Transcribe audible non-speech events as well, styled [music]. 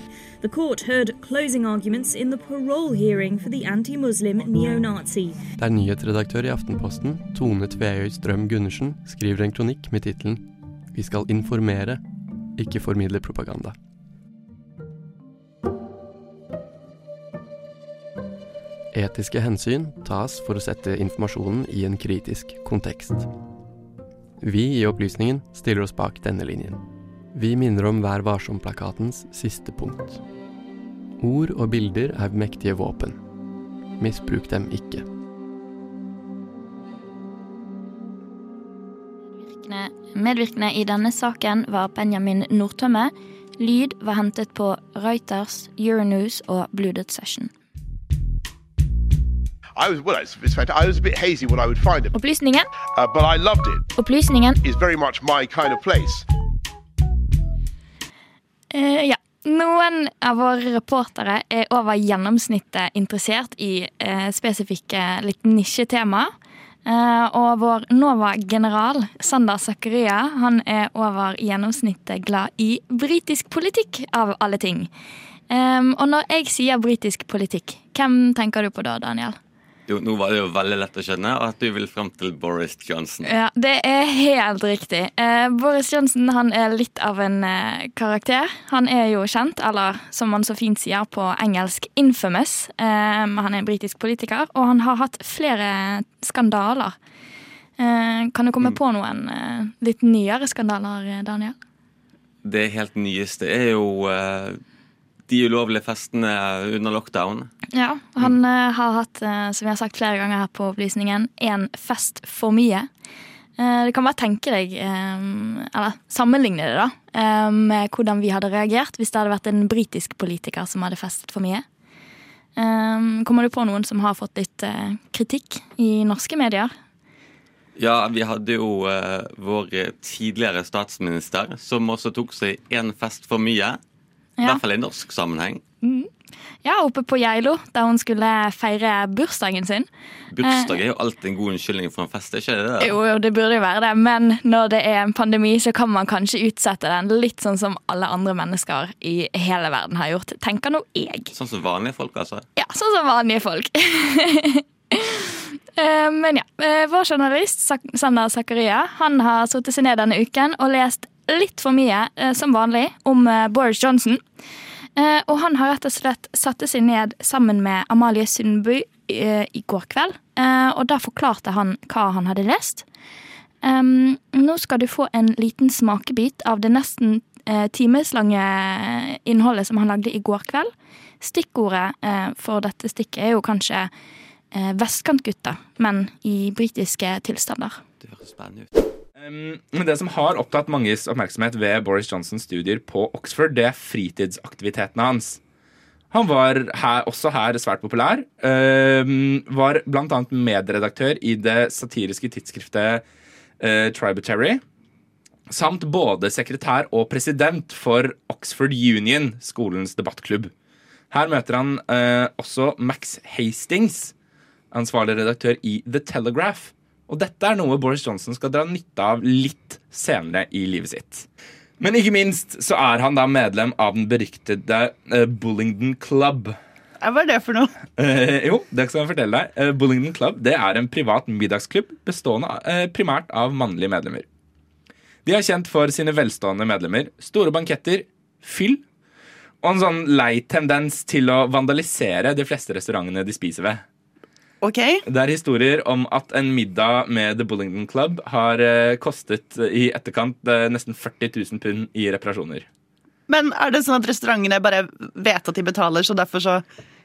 The court heard closing arguments in the parole hearing for the anti-Muslim neo-Nazi. Der nyhetsredaktør i Aftenposten, Tone Tveøy Strøm Gundersen, skriver en kronikk med tittelen 'Vi skal informere, ikke formidle propaganda'. Etiske hensyn tas for å sette informasjonen i en kritisk kontekst. Vi i Opplysningen stiller oss bak denne linjen. Vi minner om Vær varsom-plakatens siste punkt. Ord og bilder er mektige våpen. Misbruk dem ikke. Medvirkende i denne saken var Benjamin Nordtømme. Lyd var hentet på Reuters, Euronews og Dot Session. I was well. It's fantastic. I was a bit hazy what I would find it, Opplysningen. uh, but I loved it. Opplysningen. It's very much my kind of place. Uh, ja. Noen av våre reportere er over gjennomsnittet interessert i uh, spesifikke, litt nisjetema. Uh, og vår Nova-general, Sander Zakaria, han er over gjennomsnittet glad i britisk politikk, av alle ting. Um, og når jeg sier britisk politikk, hvem tenker du på da, Daniel? Jo, nå var det jo veldig lett å skjønne at du vil frem til Boris Johnson. Ja, Det er helt riktig. Eh, Boris Johnson han er litt av en eh, karakter. Han er jo kjent, eller som man så fint sier på engelsk, infamous. Eh, han er en britisk politiker, og han har hatt flere skandaler. Eh, kan du komme på noen eh, litt nyere skandaler, Daniel? Det helt nyeste er jo eh, de ulovlige festene under lockdown. Ja, han mm. har hatt, eh, som jeg har sagt flere ganger her på opplysningen, en fest for mye. Det du kan bare tenke deg, eh, eller sammenligne det da, eh, med hvordan vi hadde reagert hvis det hadde vært en britisk politiker som hadde festet for mye. Eh, kommer du på noen som har fått litt eh, kritikk i norske medier? Ja, vi hadde jo eh, vår tidligere statsminister som også tok seg en fest for mye. I hvert fall i norsk sammenheng. Mm. Ja, oppe på Geilo, der hun skulle feire bursdagen sin. Bursdag er jo alltid en god unnskyldning for en fest, ikke det? det? Jo, jo, det burde jo være det, men når det er en pandemi, så kan man kanskje utsette den litt sånn som alle andre mennesker i hele verden har gjort. Tenker nå jeg. Sånn som vanlige folk, altså. Ja, sånn som vanlige folk. [laughs] Eh, Men ja, eh, vår journalist Sander Zakaria han har satt seg ned denne uken og lest litt for mye, eh, som vanlig, om eh, Boris Johnson. Eh, Og han har rett og slett satt seg ned sammen med Amalie Sundby i går kveld. Og da forklarte han hva han hadde lest. Nå skal du få en liten smakebit av det nesten timeslange innholdet som han lagde i går kveld. Stikkordet for dette stikket er jo kanskje vestkantgutter, men i britiske tilstander. Det høres spennende ut. Um, det som har opptatt manges oppmerksomhet ved Boris Johnsons studier på Oxford, det er fritidsaktivitetene hans. Han var her, også her svært populær. Uh, var annet medredaktør i det satiriske tidsskriftet uh, Tributary. samt både sekretær og president for Oxford Union, skolens debattklubb. Her møter han uh, også Max Hastings, ansvarlig redaktør i The Telegraph. Og dette er noe Boris Johnson skal dra nytte av litt senere i livet sitt. Men ikke minst så er han da medlem av den beryktede eh, Bullingdon Club. Hva er det for noe? Eh, jo, det skal jeg fortelle deg. Eh, Bullingdon Club det er en privat middagsklubb bestående eh, primært av mannlige medlemmer. De er kjent for sine velstående medlemmer, store banketter, fyll og en sånn lei tendens til å vandalisere de fleste restaurantene de spiser ved. Ok. Det er historier om at en middag med The Bullingdon Club har eh, kostet eh, i etterkant eh, nesten 40 000 pund i reparasjoner. Men er det sånn at restaurantene bare vet at de betaler, så derfor så